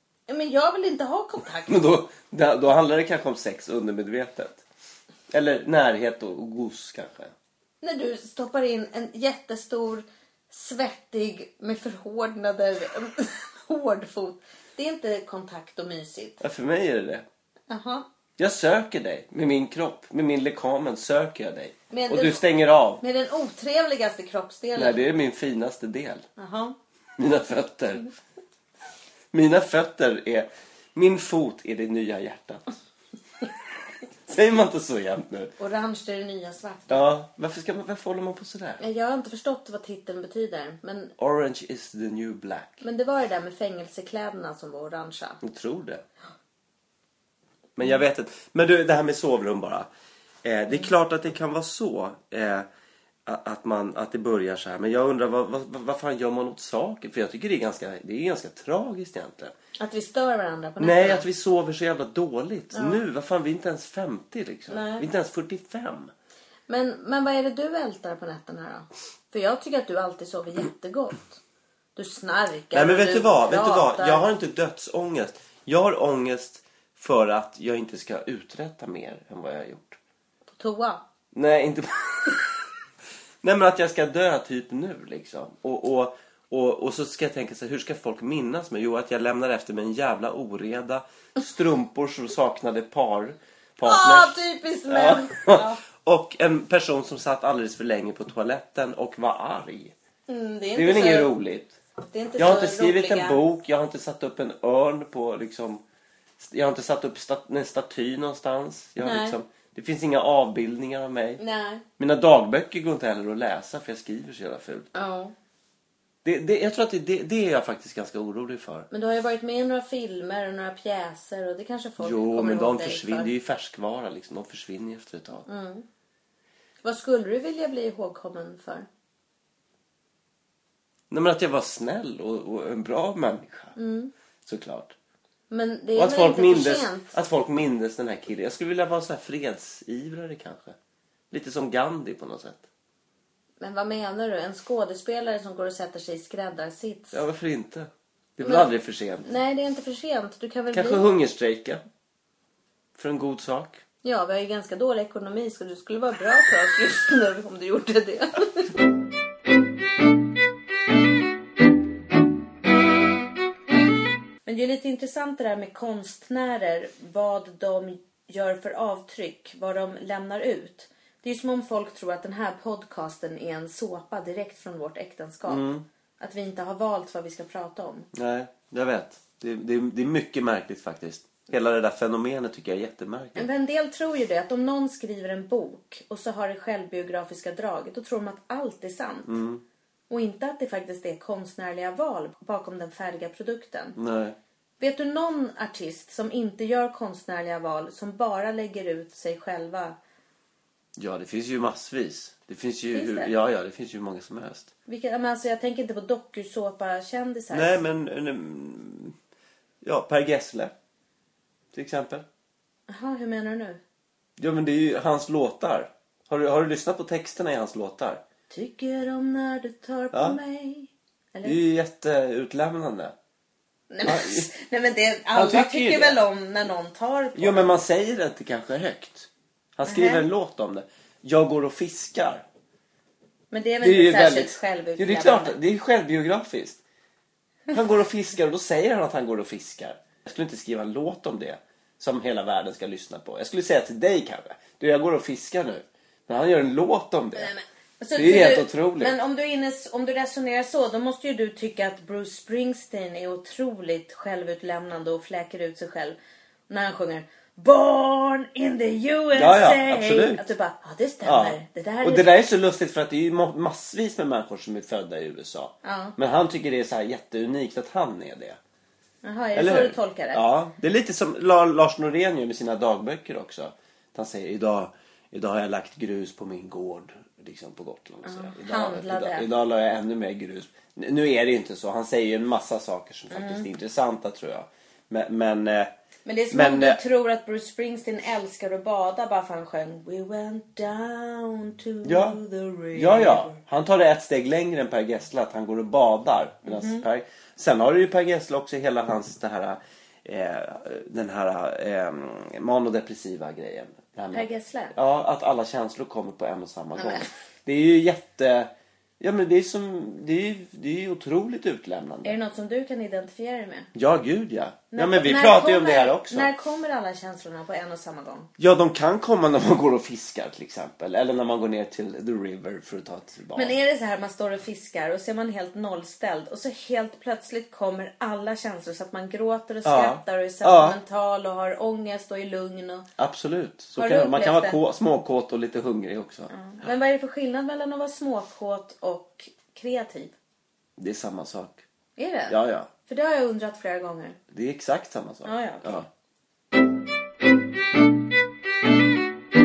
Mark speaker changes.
Speaker 1: Men jag vill inte ha kontakt.
Speaker 2: Men då, då då handlar det kanske om sex undermedvetet. Eller närhet och, och gos kanske.
Speaker 1: När du stoppar in en jättestor, svettig med förhårdnader, hård fot. Det är inte kontakt och mysigt.
Speaker 2: Ja, för mig är det det.
Speaker 1: Jaha.
Speaker 2: Jag söker dig med min kropp. Med min lekamen söker jag dig.
Speaker 1: Men
Speaker 2: och
Speaker 1: det-
Speaker 2: du stänger av.
Speaker 1: Med den otrevligaste kroppsdelen.
Speaker 2: Nej, det är min finaste del.
Speaker 1: Jaha.
Speaker 2: Mina fötter. Mina fötter är... Min fot är det nya hjärtat. Säger man inte så jämt nu?
Speaker 1: Orange är det nya svart.
Speaker 2: Ja, varför, ska man, varför håller man på sådär?
Speaker 1: Jag har inte förstått vad titeln betyder. Men,
Speaker 2: Orange is the new black.
Speaker 1: men det var det där med fängelsekläderna som var orangea.
Speaker 2: Jag tror det. Men jag vet inte. Men du, det här med sovrum bara. Eh, det är klart att det kan vara så. Eh, a- att, man, att det börjar så här. Men jag undrar vad, vad, vad fan gör man åt saken? För jag tycker det är ganska, det är ganska tragiskt egentligen.
Speaker 1: Att vi stör varandra på
Speaker 2: Nej,
Speaker 1: nätterna.
Speaker 2: att vi sover så jävla dåligt. Nu, vad fan, vi är inte ens 50 liksom.
Speaker 1: Nej.
Speaker 2: Vi är inte ens 45.
Speaker 1: Men, men vad är det du ältar på nätterna då? För jag tycker att du alltid sover jättegott. Du snarkar
Speaker 2: Nej men
Speaker 1: och
Speaker 2: vet du vad? Vet du
Speaker 1: pratar.
Speaker 2: vad? Jag har inte dödsångest. Jag har ångest för att jag inte ska uträtta mer än vad jag har gjort.
Speaker 1: På toa.
Speaker 2: Nej, inte... Nej, men att jag ska dö typ nu liksom. Och, och, och, och så ska jag tänka så här, hur ska folk minnas mig? Jo, att jag lämnar efter mig en jävla oreda, strumpor som saknade par,
Speaker 1: Ah,
Speaker 2: partners.
Speaker 1: typiskt män! Ja.
Speaker 2: och en person som satt alldeles för länge på toaletten och var arg.
Speaker 1: Mm, det är
Speaker 2: Det är väl
Speaker 1: inte
Speaker 2: inget
Speaker 1: så...
Speaker 2: roligt?
Speaker 1: Det är inte
Speaker 2: Jag har
Speaker 1: så
Speaker 2: inte skrivit
Speaker 1: roliga.
Speaker 2: en bok, jag har inte satt upp en örn på liksom... Jag har inte satt upp stat- en staty någonstans. Jag har
Speaker 1: Nej.
Speaker 2: liksom, det finns inga avbildningar av mig.
Speaker 1: Nej.
Speaker 2: Mina dagböcker går inte heller att läsa för jag skriver så jävla fult.
Speaker 1: Ja.
Speaker 2: Det, det, jag tror att det, det, det är jag faktiskt ganska orolig för.
Speaker 1: Men du har ju varit med i några filmer och några pjäser och det kanske folk
Speaker 2: Jo,
Speaker 1: kommer
Speaker 2: men
Speaker 1: ihåg
Speaker 2: de
Speaker 1: dig
Speaker 2: försvinner.
Speaker 1: för.
Speaker 2: Det är ju färskvara liksom. De försvinner efter ett tag.
Speaker 1: Mm. Vad skulle du vilja bli ihågkommen för?
Speaker 2: Nej, men att jag var snäll och, och en bra människa. Såklart.
Speaker 1: Men Mm. det är
Speaker 2: Och att
Speaker 1: väl
Speaker 2: folk,
Speaker 1: inte för
Speaker 2: mindes,
Speaker 1: sent?
Speaker 2: att folk mindes den här killen. Jag skulle vilja vara så här fredsivrare kanske. Lite som Gandhi på något sätt.
Speaker 1: Men vad menar du? En skådespelare som går och sätter sig i skräddarsits?
Speaker 2: Ja, varför inte? Det är väl
Speaker 1: Men-
Speaker 2: aldrig för sent.
Speaker 1: Nej, det är inte för sent. Du kan väl
Speaker 2: Kanske
Speaker 1: bli...
Speaker 2: hungerstrejka. För en god sak.
Speaker 1: Ja, vi har ju ganska dålig ekonomi så du skulle vara bra för oss just nu om du gjorde det. Men det är lite intressant det där med konstnärer, vad de gör för avtryck, vad de lämnar ut. Det är ju som om folk tror att den här podcasten är en såpa direkt från vårt äktenskap. Att vi inte har valt vad vi ska prata om.
Speaker 2: Nej, jag vet. Det, det, det är mycket märkligt faktiskt. Hela det där fenomenet tycker jag är jättemärkligt.
Speaker 1: Men en del tror ju det, att om någon skriver en bok och så har det självbiografiska draget, då tror de att allt är sant.
Speaker 2: Mm.
Speaker 1: Och inte att det faktiskt är konstnärliga val bakom den färdiga produkten.
Speaker 2: Nej.
Speaker 1: Vet du någon artist som inte gör konstnärliga val, som bara lägger ut sig själva?
Speaker 2: Ja, det finns ju massvis. Det finns ju,
Speaker 1: Finns
Speaker 2: hur,
Speaker 1: det?
Speaker 2: Ja, ja, det finns ju hur många som helst.
Speaker 1: Vilka, men alltså jag tänker inte på dokusåpa-kändisar.
Speaker 2: Nej, men... mm, Ja, Per Gessle. Till exempel.
Speaker 1: Jaha, hur menar du nu?
Speaker 2: Ja, men det är ju hans låtar. Har du, har du lyssnat på texterna i hans låtar?
Speaker 1: Tycker om när du tar på
Speaker 2: Ja.
Speaker 1: mig. Eller?
Speaker 2: Det är ju jätteutlämnande.
Speaker 1: Nej, men, nej men det,
Speaker 2: Han
Speaker 1: alla
Speaker 2: tycker
Speaker 1: tycker,
Speaker 2: ju det.
Speaker 1: väl om när någon tar på
Speaker 2: Jo, men man säger det inte kanske högt. Han skriver
Speaker 1: Mhm.
Speaker 2: en låt om det. Jag går och fiskar.
Speaker 1: Men det är
Speaker 2: Det
Speaker 1: väl
Speaker 2: är ju
Speaker 1: inte särskilt
Speaker 2: väldigt...
Speaker 1: självutlämnande?
Speaker 2: Jo, det är klart. Det är självbiografiskt. Han går och fiskar och då säger han att han går och fiskar. Jag skulle inte skriva en låt om det som hela världen ska lyssna på. Jag skulle säga till dig kanske. Du, jag går och fiskar nu. Men han gör en låt om det.
Speaker 1: Nej, men- Alltså,
Speaker 2: Det är ju
Speaker 1: för
Speaker 2: helt
Speaker 1: du,
Speaker 2: otroligt.
Speaker 1: Men om du, är inne, om du resonerar så, då måste ju du tycka att Bruce Springsteen är otroligt självutlämnande och fläker ut sig själv. När han sjunger Born in the USA.
Speaker 2: Ja, ja, absolut.
Speaker 1: Att du bara, ja det
Speaker 2: Ja.
Speaker 1: stämmer. Det där
Speaker 2: och
Speaker 1: är...
Speaker 2: det där är så lustigt för att det är ju ma- massvis med människor som är födda i USA.
Speaker 1: Ja.
Speaker 2: Men han tycker det är så här jätteunikt att han är det.
Speaker 1: Jaha, är det så
Speaker 2: hur?
Speaker 1: du tolkar det?
Speaker 2: Ja, det är lite som La- Lars Norén gör med sina dagböcker också. Att Han säger idag, idag har jag lagt grus på min gård liksom på Gotland. och så där. idag,
Speaker 1: handlade.
Speaker 2: idag, idag la jag ännu mer grus. N- Nu är det ju inte så. Han säger ju en massa saker som
Speaker 1: Mm.
Speaker 2: faktiskt är intressanta tror jag. Men, men eh,
Speaker 1: Men det är som
Speaker 2: Men,
Speaker 1: om du
Speaker 2: eh,
Speaker 1: tror att Bruce Springsteen älskar att bada bara för han sjöng We went down to
Speaker 2: Ja.
Speaker 1: the river.
Speaker 2: Ja, ja. Han tar det ett steg längre än Per Gessle, att han går och badar. Medan
Speaker 1: Mhm.
Speaker 2: per... Sen har du ju Per Gessle också hela hans det här, eh, den här eh, manodepressiva grejen. Det här med-
Speaker 1: Per Gessle?
Speaker 2: Ja, att alla känslor kommer på en och samma gång.
Speaker 1: men.
Speaker 2: Det är ju jätte... Ja, men det är som... Det är ju det är ju otroligt utlämnande.
Speaker 1: Är det något som du kan identifiera dig med?
Speaker 2: Ja, gud ja. ja,
Speaker 1: När-
Speaker 2: men vi
Speaker 1: när
Speaker 2: pratar ju om det
Speaker 1: kommer-
Speaker 2: här också.
Speaker 1: När kommer alla känslorna på en och samma gång?
Speaker 2: Ja, de kan komma när man går och fiskar till exempel. Eller när man går ner till the river för att ta ett bad.
Speaker 1: Men är det så här man står och fiskar och så är man helt nollställd och så helt plötsligt kommer alla känslor så att man gråter och
Speaker 2: Ja.
Speaker 1: skrattar och är
Speaker 2: Ja.
Speaker 1: sentimental och har ångest och är lugn och...
Speaker 2: Absolut. Så
Speaker 1: Har
Speaker 2: kan,
Speaker 1: du
Speaker 2: det- man kan
Speaker 1: upplevt
Speaker 2: vara
Speaker 1: det?
Speaker 2: kå, småkåt och lite hungrig också.
Speaker 1: Men vad är det för skillnad mellan att vara småkåt och kreativ?
Speaker 2: Det är samma sak.
Speaker 1: Är det?
Speaker 2: Ja, ja.
Speaker 1: För det har jag undrat flera gånger.
Speaker 2: Det är exakt samma sak.
Speaker 1: Ja, ja, okej.